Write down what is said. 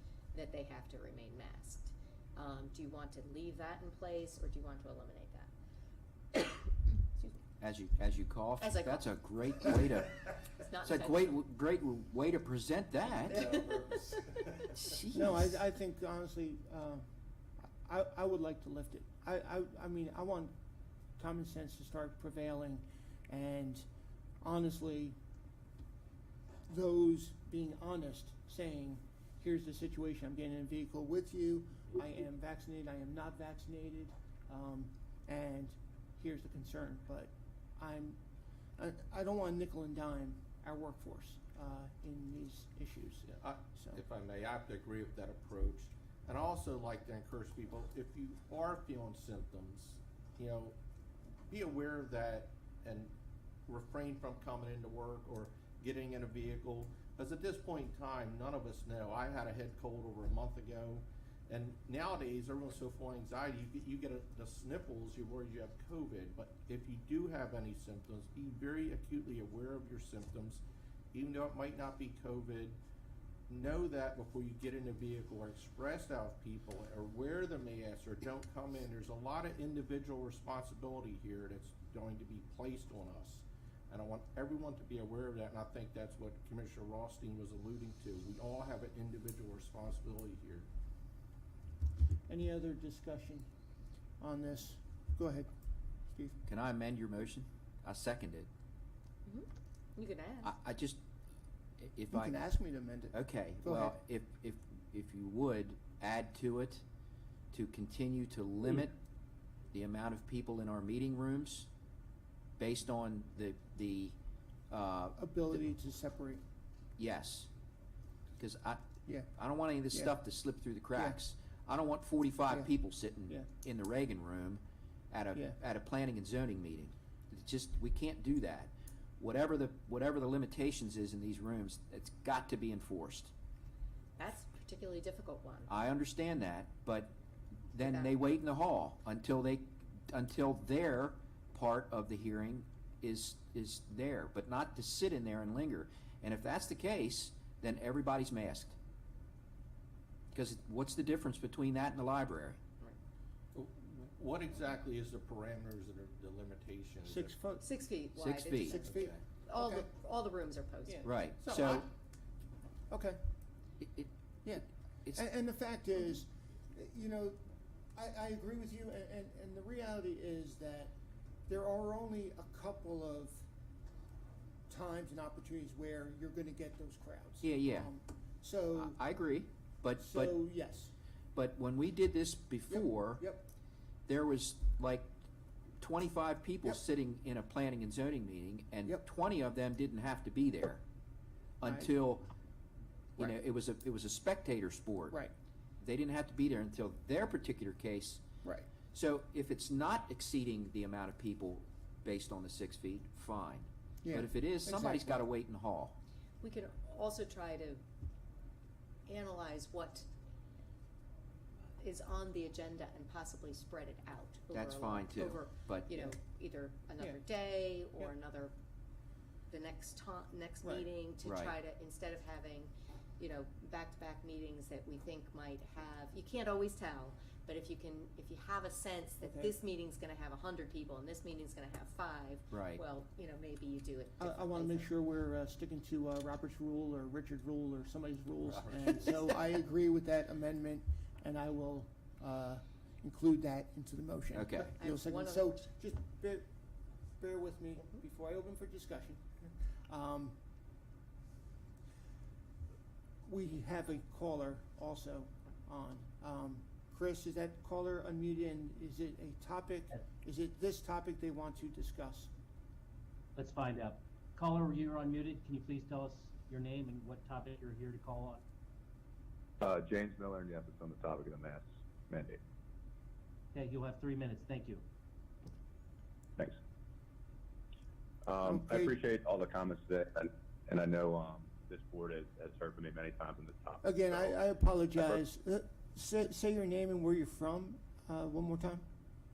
that they have to remain masked. Um, do you want to leave that in place or do you want to eliminate that? Excuse me. As you, as you cough, As I that's a great way to, It's not it's a great, intentional. great way to present that. Jeez. No, I, I think honestly, uh, I, I would like to lift it. I, I, I mean, I want common sense to start prevailing and honestly, those being honest, saying, here's the situation, I'm getting in a vehicle with you, I am vaccinated, I am not vaccinated, um, and here's the concern, but I'm, I, I don't want nickel and dime our workforce, uh, in these issues, uh, I, so. if I may, I have to agree with that approach. And I also like to encourage people, if you are feeling symptoms, you know, be aware of that and refrain from coming into work or getting in a vehicle. Because at this point in time, none of us know. I had a head cold over a month ago. And nowadays, everyone's so full of anxiety, you get, you get a, the sniffles, you're worried you have COVID. But if you do have any symptoms, be very acutely aware of your symptoms, even though it might not be COVID know that before you get in a vehicle or express out with people or wear the mask or don't come in. There's a lot of individual responsibility here that's going to be placed on us. And I want everyone to be aware of that, and I think that's what Commissioner Rothstein was alluding to. We all have an individual responsibility here. Any other discussion on this? Go ahead, Steve. Can I amend your motion? I second it. Mm-hmm. You can ask. I, I just, i- if You I. Uh, can ask me to amend it. Okay, Go well, if, if, if you would, add to it, to continue to limit the amount of people in our meeting rooms based on the, the, uh, Ability to separate, yes. Cause I, yeah. I don't want any of this Yeah. stuff to slip through the cracks. I don't want forty-five Yeah. people sitting Yeah. in the Reagan room at a Yeah. at a planning and zoning meeting. It's just we can't do that. Whatever the whatever the limitations is in these rooms, it's got to be enforced. That's a particularly difficult one. I understand that, but then Yeah. they wait in the hall until they until their part of the hearing is is there, but not to sit in there and linger. And if that's the case, then everybody's masked. Because what's the difference between that and the library? Wh- What exactly is the parameters and the limitations? Six foot, Six feet wide. Six It's feet. just- six feet, Okay. All the, Okay. all the rooms are posted. Yeah. Right. So So okay, it, it, yeah. it's And, and the fact is, you know, I, I agree with you, and, and, and the reality is that there are only a couple of times and opportunities where you're gonna get those crowds. Yeah, yeah. Um, So, I, I agree, but but so, yes. but when we did this Yep, before, Yep, there was like twenty-five people Yep. sitting in a planning and zoning meeting, and Yep. twenty of them didn't have to be there Right. until you know Right. it was a it was a spectator sport. right, They didn't have to be there until their particular case. right. So if it's not exceeding the amount of people based on the six feet, fine. Yeah, But if it is, somebody's exactly. got to wait and haul. We could also try to analyze what is on the agenda and possibly spread it out. over That's a lo- fine, too, Over, but- you know, either another day or another, the next time, next Right. meeting to Right. try to, instead of having, you know, back-to-back meetings that we think might have, you can't always tell, but if you can, if you have a sense that Okay. this meeting's gonna have a hundred people and this meeting's gonna have five, Right. well, you know, maybe you do it I, I wanna differently make for- sure we're, uh, sticking to, uh, Robert's rule or Richard's rule or somebody's rules, Robert. and so I agree with that amendment, and I will, uh, include that into the motion. Okay. I You'll have one second, other so, question. Mm-hmm. just bear, bear with me before I open for discussion. Um, we have a caller also on, um, Chris, is that caller unmuted, and is it a topic, is it this topic they want to discuss? Let's find out. Caller, you're unmuted. Can you please tell us your name and what topic you're here to call on? Uh, James Miller, and yes, it's on the topic of the mask mandate. Okay, you'll have three minutes. Thank you. Thanks. Um, I Okay. appreciate all the comments today, and, and I know, um, this board has, has heard from me many times on this topic. Again, I, so- I apologize. Uh, Say, say your name and where you're from, uh, one more time.